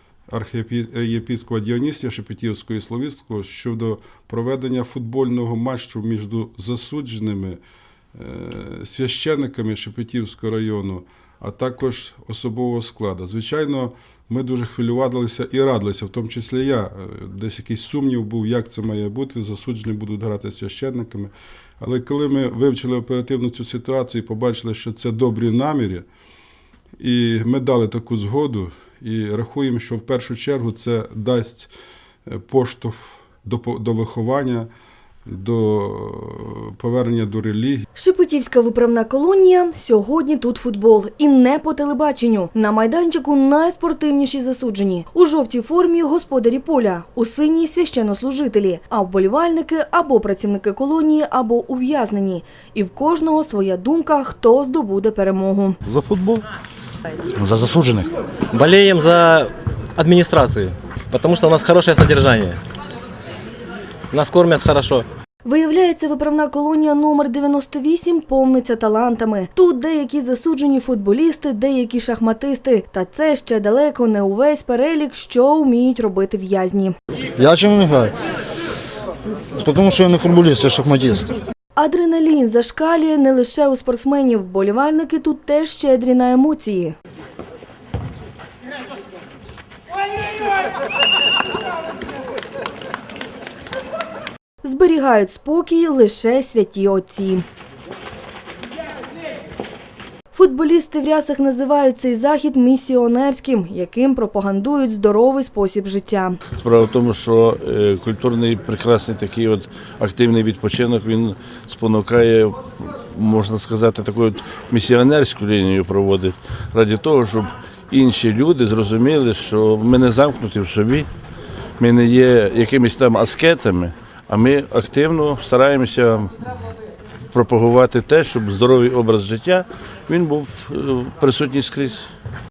архієпіскопа Діонісія Шепетівського і Словіцького щодо проведення футбольного матчу між засудженими е, священниками Шепетівського району, а також особового складу. Звичайно, ми дуже хвилювалися і радилися, в тому числі я. Е, Десь якийсь сумнів був, як це має бути. Засуджені будуть грати священниками. Але коли ми вивчили оперативно цю ситуацію і побачили, що це добрі наміри, і ми дали таку згоду і рахуємо, що в першу чергу це дасть е, поштовх до, по- до виховання, до е, повернення до релігії. Шепетівська виправна колонія. Сьогодні тут футбол. І не по телебаченню. На майданчику найспортивніші засуджені. У жовтій формі господарі поля, у синій священнослужителі, а вболівальники або працівники колонії, або ув'язнені. І в кожного своя думка, хто здобуде перемогу. За футбол. За засуджених. Болеем за администрацию, потому что у нас хорошее содержание. Нас кормят хорошо. Виявляється, виправна колонія номер 98 повниться талантами. Тут деякі засуджені футболісти, деякі шахматисти. Та це ще далеко не увесь перелік, що вміють робити в'язні. Я чому не граю? Тому що я не футболіст, я шахматист. Адреналін зашкалює не лише у спортсменів. Вболівальники тут теж щедрі на емоції. Зберігають спокій лише святі отці. Футболісти в рясах називають цей захід місіонерським, яким пропагандують здоровий спосіб життя. Справа в тому, що е, культурний прекрасний такий от активний відпочинок він спонукає, можна сказати, таку от місіонерську лінію проводить раді того, щоб інші люди зрозуміли, що ми не замкнуті в собі, ми не є якимись там аскетами, а ми активно стараємося пропагувати те, щоб здоровий образ життя він був е, присутній скрізь.